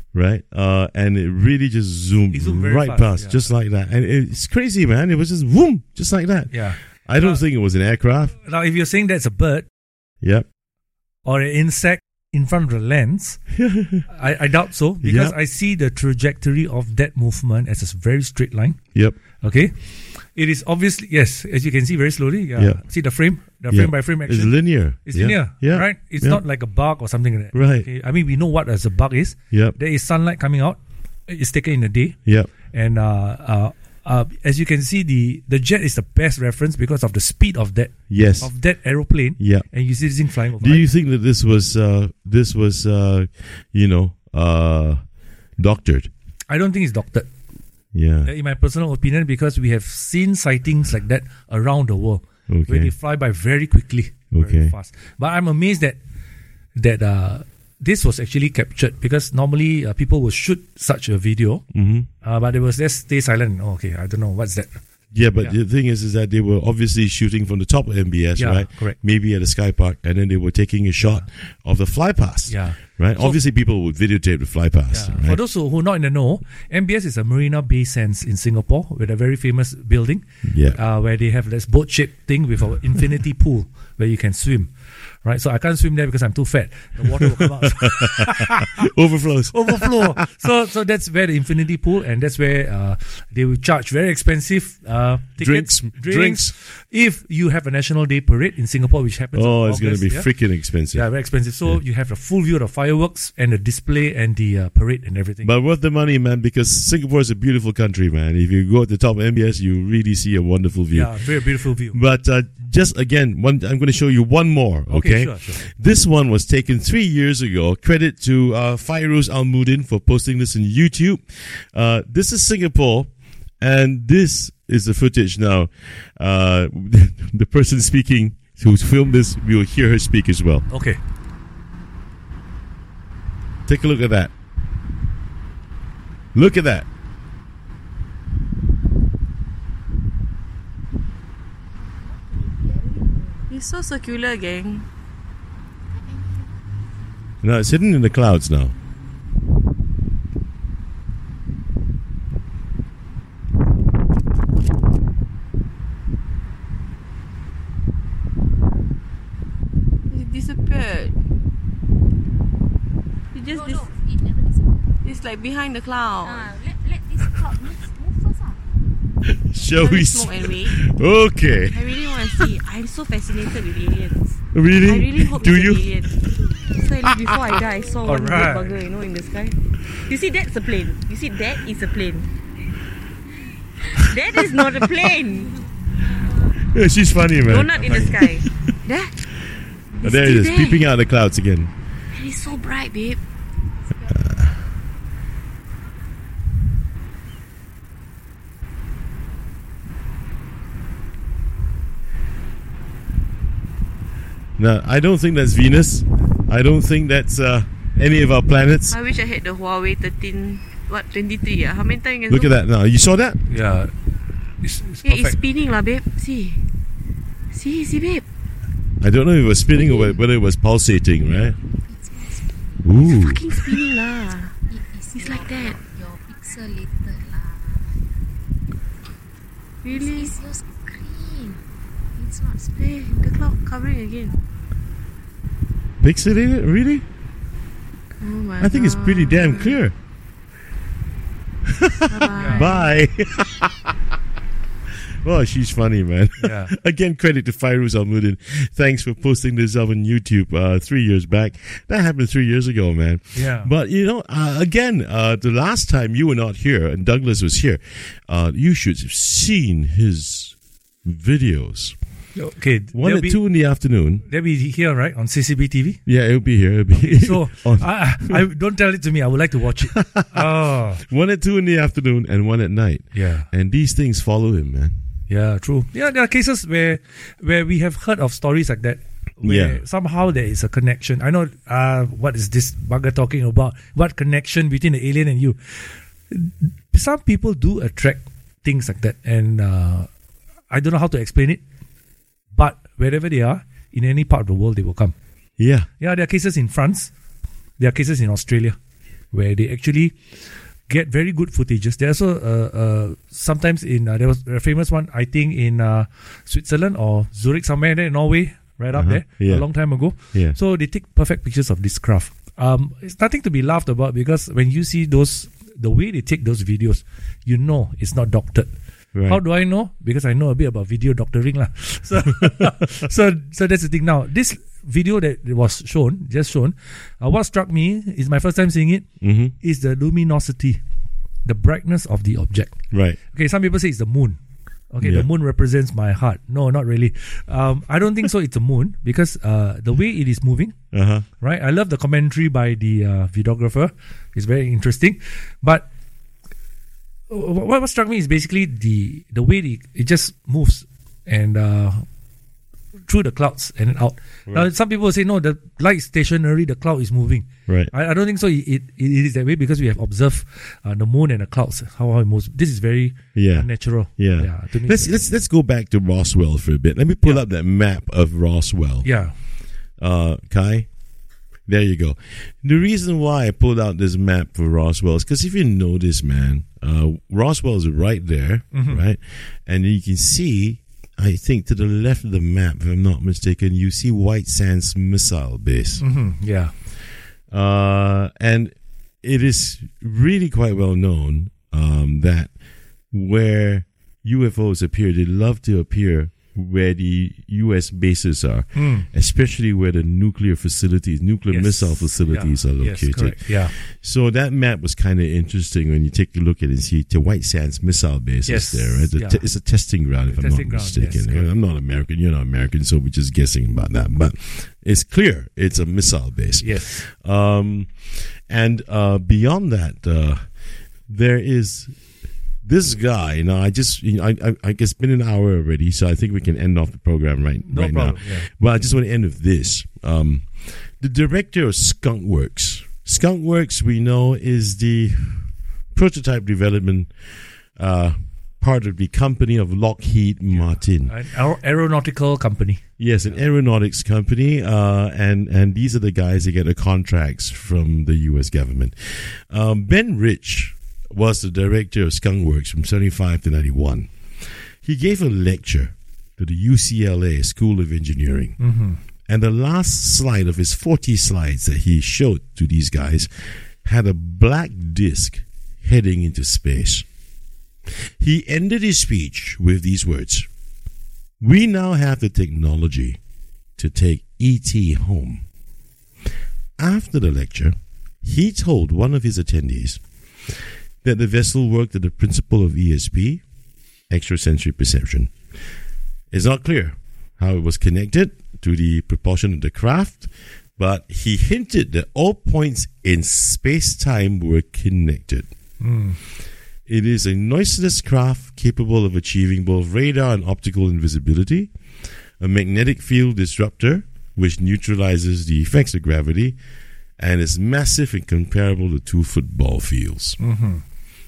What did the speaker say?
right? Uh, and it really just zoomed, zoomed right fast, past, yeah. just like that. And it's crazy, man. It was just boom, just like that. Yeah. I don't think it was an aircraft. Now, if you're saying that's a bird Yep. or an insect in front of the lens, I, I doubt so because Yeah. I see the trajectory of that movement as a very straight line. Yep. Okay. It is obviously yes, as you can see very slowly. Yeah. Yeah. See the frame, the frame by frame action. It's linear. It's Yeah. linear, Yeah. right? It's not like a bug or something like that. Right. Okay? I mean, we know what as a bug is. Yep. There is sunlight coming out. It's taken in a day, Yep. and uh, uh, uh, as you can see, the the jet is the best reference because of the speed of that Yes. of that aeroplane. Yeah. And you see this thing flying over. Do you think that this was uh this was uh you know uh doctored? I don't think it's doctored. Yeah. in my personal opinion, because we have seen sightings like that around the world, where they fly by very quickly, Okay. very fast. But I'm amazed that that uh, this was actually captured because normally uh, people will shoot such a video, Mm-hmm. uh, but it was just stay silent. Oh, okay, I don't know what's that. Yeah, but Yeah. the thing is, is that they were obviously shooting from the top of MBS, Yeah, right? correct. Maybe at a sky park, and then they were taking a shot of the fly past. Yeah. Right. So- obviously, people would videotape the fly past. Yeah. Right. For those who who are not in the know, MBS is a Marina Bay Sands in Singapore with a very famous building. Yeah. Uh, where they have this boat shaped thing with an infinity pool where you can swim. Right. So I can't swim there because I'm too fat. The water will come out. Overflows. overflow. so so that's where the infinity pool, and that's where uh, they will charge very expensive uh, tickets, Drinks, drinks. If you have a National Day parade in Singapore, which happens. Oh, it's going to be yeah? freaking expensive. Yeah, very expensive. So you have a full view of the fireworks and the display and the uh, parade and everything. But worth the money, man, because Singapore is a beautiful country, man. If you go at the top of MBS, you really see a wonderful view. yeah, very beautiful view. But uh, just again, one, I'm going to show you one more. Okay, Okay, sure, sure. This one was taken three years ago. Credit to uh, Fairuz Almudin for posting this on YouTube. Uh, this is Singapore, and this is the footage now. Uh, the person speaking who's filmed this, we will hear her speak as well. Okay. Take a look at that. Look at that. It's so circular, gang. Now it's hidden in the clouds now. It disappeared. It just No, dis- no, it never disappeared. it's like behind the cloud. Ah, let, let this cloud move, move first. Ah. Shall we? it smoke and wait. Okay. I really want to see. I'm so fascinated with aliens. Really? I really hope Do it's you? alien. So before I die, I saw one Alright. big bugger, you know, in the sky. You see, that's a plane. You see, that is a plane. That is not a plane. Yeah, she's funny, man. Donut in the sky. That. Oh, there it is, there. peeping out of the clouds again. And it's so bright, babe. No, I don't think that's Venus. I don't think that's uh, any of our planets. I wish I had the Huawei 13, what, 23 yeah? How many times can Look at that now. You saw that? Yeah, it's, it's Yeah, it's spinning lah, babe. See. See, see, babe. I don't know if it was spinning or whether it was pulsating, right? Ooh. It's fucking spinning lah. It is It's like that. Your pixelated lah. Really? It's your screen. It's not spinning. the cloud covering again. Pixelated? Really? Oh my I think it's pretty damn clear. Bye. Bye. oh, she's funny, man. Yeah. Again, credit to Fairuz Almudin. Thanks for posting this up on YouTube uh, three years back. That happened three years ago, man. Yeah. But, you know, uh, again, uh, the last time you were not here and Douglas was here, uh, you should have seen his videos. Okay, One at be, two in the afternoon. they'll be here, right, on CCB TV? Yeah, it'll be here. It'll be So, I, I, I- don't tell it to me. I would like to watch it. Oh, one at two in the afternoon and one at night. yeah. And these things follow him, man. Yeah, true. Yeah, there are cases where where we have heard of stories like that. Where Yeah. somehow there is a connection. I know uh, what is this bugger talking about? What connection between the alien and you? Some people do attract things like that, and uh, I don't know how to explain it. But wherever they are, in any part of the world, they will come. Yeah. Yeah, there are cases in France. There are cases in Australia where they actually get very good footages. There are also uh, uh, sometimes in uh, there was a famous one I think in uh, Switzerland or Zurich somewhere there in Norway, right up Uh-huh, there yeah. a long time ago. Yeah. So they take perfect pictures of this craft. Um, it's nothing to be laughed about because when you see those the way they take those videos, you know it's not doctored. Right. How do I know? Because I know a bit about video doctoring lah. So, so, so that's the thing. Now, this video that was shown, just shown, uh, what struck me is my first time seeing it hmm is the luminosity, the brightness of the object. Right. Okay, some people say it's the moon. Okay, Yeah. the moon represents my heart. No, not really. Um, I don't think so. It's a moon because uh, the way it is moving, Uh huh. right? I love the commentary by the uh, videographer. It's very interesting. But what, what struck me is basically the the way the, it just moves and uh, through the clouds and then out. Now, some people say, no, the light is stationary, the cloud is moving. Right. I, I don't think so. It, it, it is that way because we have observed uh, the moon and the clouds, how, how it moves. This is very Yeah. natural. Yeah. yeah to me, let's let's let's go back to Roswell for a bit. Let me pull up that map of Roswell. yeah. Uh, Kai. There you go. The reason why I pulled out this map for Roswell is because if you notice, man, uh, Roswell is right there, Mm-hmm. right? And you can see, I think, to the left of the map, if I'm not mistaken, you see White Sands Missile Base. hmm Yeah. Uh, and it is really quite well known um, that where UFOs appear, they love to appear where the U.S. bases are, especially where the nuclear facilities, nuclear Yes. missile facilities Yeah. are Yes, located. correct. Yeah. So that map was kind of interesting when you take a look at it and see the White Sands missile base Yes. is there. Right? The Yeah. te- it's a testing ground, if I'm Testing not ground, yes, mistaken. correct. I'm not American, you're not American, so we're just guessing about that. But it's clear it's a missile base. Yes. Um, and uh, beyond that, uh, there is this guy. Now, I just, you know, I, I, I guess it's been an hour already, so I think we can end off the program right, No right problem, now. yeah. But I just want to end with this. Um, the director of Skunk Works. Skunk Works, we know, is the prototype development uh, part of the company of Lockheed Martin. An aer- aeronautical company. Yes, an aeronautics company, uh, and and these are the guys that get the contracts from the U.S. government. Um, ben Rich was the director of Skunkworks from seventy-five to ninety-one. He gave a lecture to the UCLA School of Engineering, mm-hmm. and the last slide of his forty slides that he showed to these guys had a black disc heading into space. He ended his speech with these words. We now have the technology to take ET home. After the lecture, he told one of his attendees that the vessel worked at the principle of ESP, extrasensory perception. It's not clear how it was connected to the propulsion of the craft, but he hinted that all points in space time were connected. Hmm. It is a noiseless craft capable of achieving both radar and optical invisibility, a magnetic field disruptor which neutralizes the effects of gravity, and is massive and comparable to two football fields. Mm-hmm.